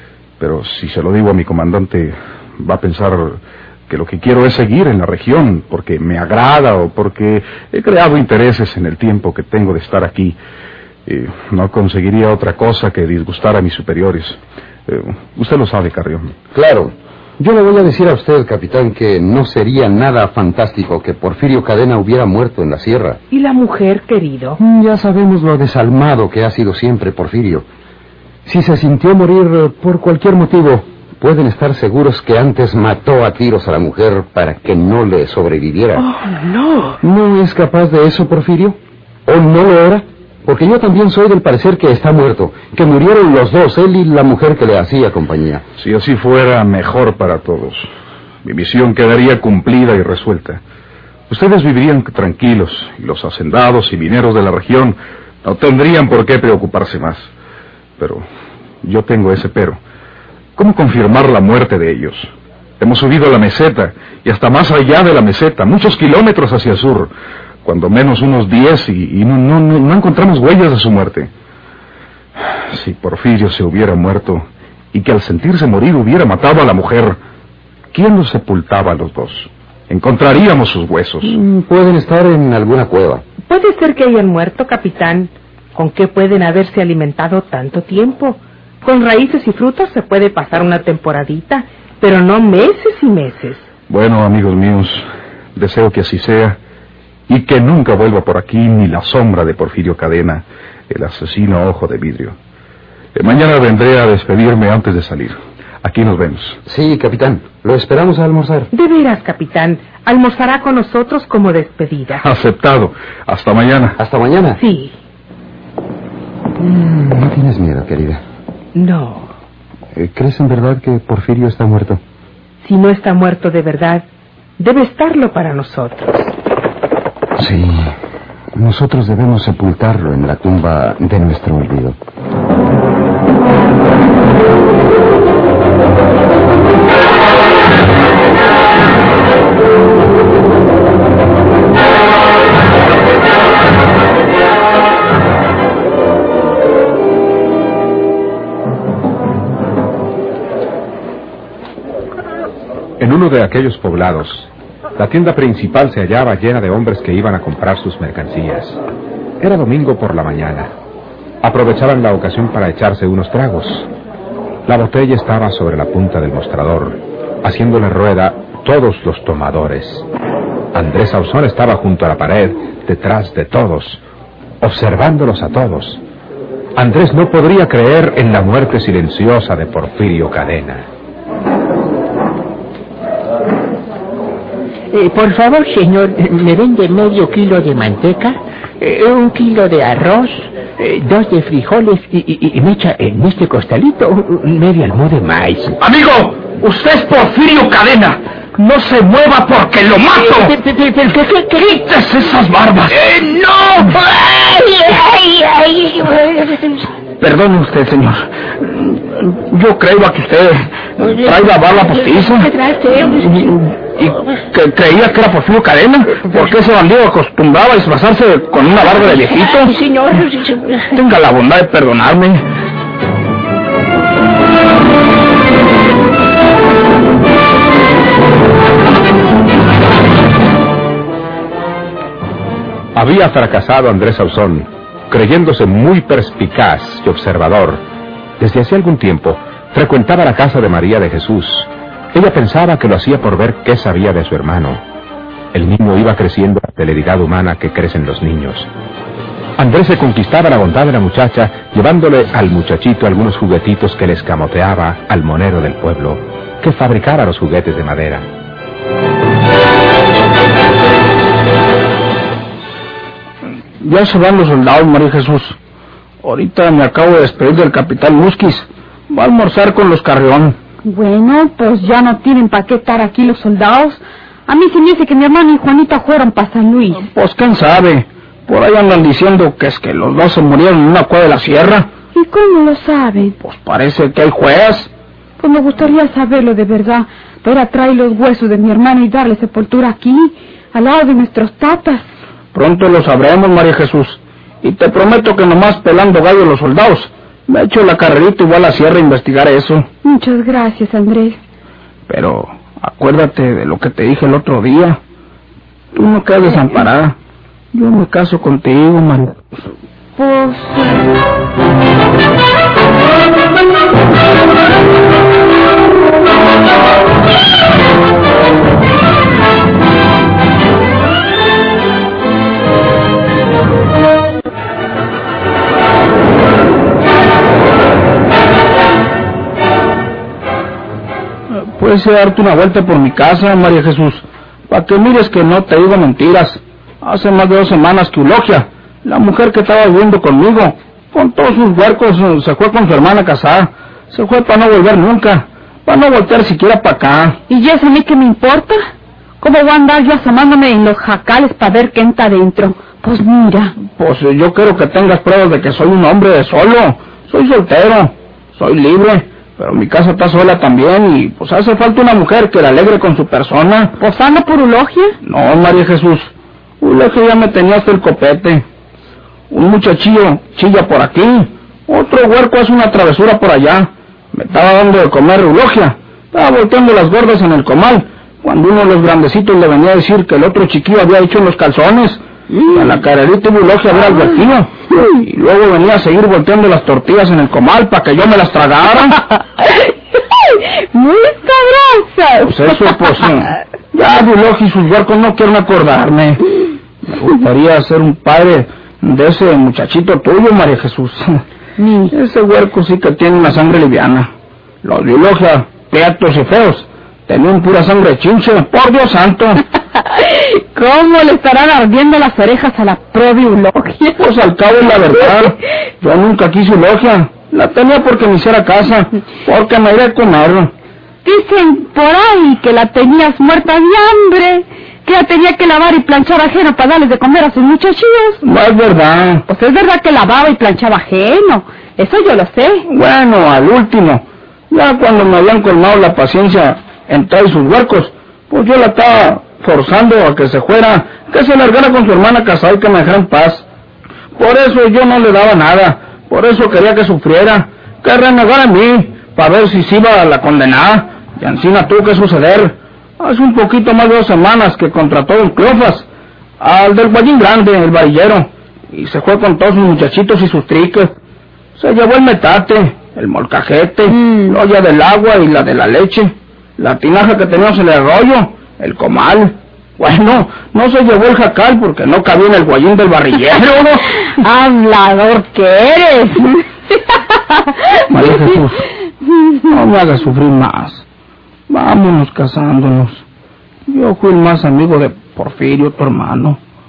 Pero si se lo digo a mi comandante, va a pensar que lo que quiero es seguir en la región, porque me agrada o porque he creado intereses en el tiempo que tengo de estar aquí. no conseguiría otra cosa que disgustar a mis superiores. Eh, usted lo sabe, Carrión. Claro. Yo le voy a decir a usted, capitán, que no sería nada fantástico que Porfirio Cadena hubiera muerto en la sierra. ¿Y la mujer, querido? Mm, ya sabemos lo desalmado que ha sido siempre Porfirio. Si se sintió morir por cualquier motivo, pueden estar seguros que antes mató a tiros a la mujer para que no le sobreviviera. Oh, no. ¿No es capaz de eso, Porfirio? ¿O no lo era? Porque yo también soy del parecer que está muerto, que murieron los dos, él y la mujer que le hacía compañía. Si así fuera, mejor para todos. Mi misión quedaría cumplida y resuelta. Ustedes vivirían tranquilos y los hacendados y mineros de la región no tendrían por qué preocuparse más. Pero yo tengo ese pero. ¿Cómo confirmar la muerte de ellos? Hemos subido a la meseta y hasta más allá de la meseta, muchos kilómetros hacia el sur cuando menos unos diez, y, no, no, no, encontramos huellas de su muerte. Si Porfirio se hubiera muerto y que al sentirse morir hubiera matado a la mujer, ¿quién los sepultaba a los dos? Encontraríamos sus huesos. Mm, pueden estar en alguna cueva. Puede ser que hayan muerto, capitán. ¿Con qué pueden haberse alimentado tanto tiempo? Con raíces y frutas se puede pasar una temporadita, pero no meses y meses. Bueno, amigos míos, deseo que así sea y que nunca vuelva por aquí ni la sombra de Porfirio Cadena, el asesino ojo de vidrio. Eh, mañana vendré a despedirme antes de salir. Aquí nos vemos. Sí, capitán. Lo esperamos a almorzar. De veras, capitán. Almorzará con nosotros como despedida. Aceptado. Hasta mañana. ¿Hasta mañana? Sí. Mm, no tienes miedo, querida. No. Eh, ¿Crees en verdad que Porfirio está muerto? Si no está muerto de verdad, debe estarlo para nosotros. Sí, nosotros debemos sepultarlo en la tumba de nuestro olvido. En uno de aquellos poblados, la tienda principal se hallaba llena de hombres que iban a comprar sus mercancías. Era domingo por la mañana. Aprovechaban la ocasión para echarse unos tragos. La botella estaba sobre la punta del mostrador, haciéndole rueda todos los tomadores. Andrés Ausón estaba junto a la pared, detrás de todos, observándolos a todos. Andrés no podría creer en la muerte silenciosa de Porfirio Cadena. Eh, por favor, señor, me vende medio kilo de manteca, eh, un kilo de arroz, eh, dos de frijoles y, me echa en este costalito medio almo de maíz. Amigo, usted es Porfirio Cadena. No se mueva porque lo mato. ¿Qué, qué, esas barbas? ¡No! Perdone usted, señor. Yo creo que usted trae la barba postiza. Y, que creía que era Porfirio Cadena. Porque ese bandido acostumbraba a disfrazarse con una barba de viejito. señor. Tenga la bondad de perdonarme. Había fracasado Andrés Ausón creyéndose muy perspicaz y observador, desde hace algún tiempo frecuentaba la casa de María de Jesús. Ella pensaba que lo hacía por ver qué sabía de su hermano. El niño iba creciendo la celeridad humana que crecen los niños. Andrés se conquistaba la bondad de la muchacha, llevándole al muchachito algunos juguetitos que le escamoteaba al monero del pueblo, que fabricara los juguetes de madera. Ya se van los soldados, María Jesús. Ahorita me acabo de despedir del capitán Musquis. Va a almorzar con los Carrión. Bueno, pues ya no tienen para qué estar aquí los soldados. A mí se me dice que mi hermano y Juanita fueron para San Luis. Pues quién sabe. Por ahí andan diciendo que es que los dos se murieron en una cueva de la sierra. ¿Y cómo lo saben? Pues parece que hay juez. Pues me gustaría saberlo de verdad. Para traer los huesos de mi hermano y darle sepultura aquí, al lado de nuestros tatas. Pronto lo sabremos, María Jesús. Y te prometo que nomás pelando gallo los soldados. Me echo la carrerita y voy a la sierra a investigar eso. Muchas gracias, Andrés. Pero acuérdate de lo que te dije el otro día. Tú no quedas desamparada. Yo me caso contigo, María. Pues... Puedes ir a darte una vuelta por mi casa, María Jesús, para que mires que no te digo mentiras. Hace más de dos semanas que Eulogia, la mujer que estaba viviendo conmigo, con todos sus huercos, eh, se fue con su hermana casada. Se fue para no volver nunca, para no voltear siquiera para acá. ¿Y eso a mí qué me importa? ¿Cómo voy a andar yo asomándome en los jacales para ver qué entra adentro? Pues mira. Pues eh, yo quiero que tengas pruebas de que soy un hombre de solo. Soy soltero, soy libre, pero mi casa está sola también y pues hace falta una mujer que la alegre con su persona. ¿Pues anda por Eulogia? No, María Jesús. Eulogia ya me tenía hasta el copete. Un muchachillo chilla por aquí, otro huerco hace una travesura por allá. Me estaba dando de comer Eulogia. Estaba volteando las gordas en el comal, cuando uno de los grandecitos le venía a decir que el otro chiquillo había hecho en los calzones. Y a la carerita de Eulogia había advertido. Y luego venía a seguir volteando las tortillas en el comal para que yo me las tragara. Muy sabrosas. Pues eso, pues, ya de y sus huercos no quieren acordarme. Me gustaría ser un padre de ese muchachito tuyo, María Jesús. Ese huerco sí que tiene una sangre liviana. Los de Eulogia, peatos y feos, tenían pura sangre chinche, por Dios santo. ¿Cómo le estarán ardiendo las orejas a la propia Eulogia? Pues al cabo es la verdad. Yo nunca quise Eulogia. La tenía porque me hiciera casa, porque me iría a comer. Dicen por ahí que la tenías muerta de hambre, que la tenía que lavar y planchar ajeno para darles de comer a sus muchachillos. No es verdad. Pues es verdad que lavaba y planchaba ajeno, eso yo lo sé. Bueno, al último, ya cuando me habían colmado la paciencia en traer sus huercos, pues yo la estaba forzando a que se fuera, que se largara con su hermana casada y que me dejara en paz. Por eso yo no le daba nada, por eso quería que sufriera, que renegara a mí, para ver si se iba a la condenada, y encima tuvo que suceder. Hace un poquito más de dos semanas que contrató un Cleofas, al del Guayín Grande, el varillero, y se fue con todos sus muchachitos y sus triques. Se llevó el metate, el molcajete, la olla del agua y la de la leche, la tinaja que teníamos en el arroyo, el comal. Bueno, no se llevó el jacal porque no cabía en el guayín del barrillero. Hablador que eres. María Jesús, no me hagas sufrir más. Vámonos casándonos. Yo fui el más amigo de Porfirio, tu hermano.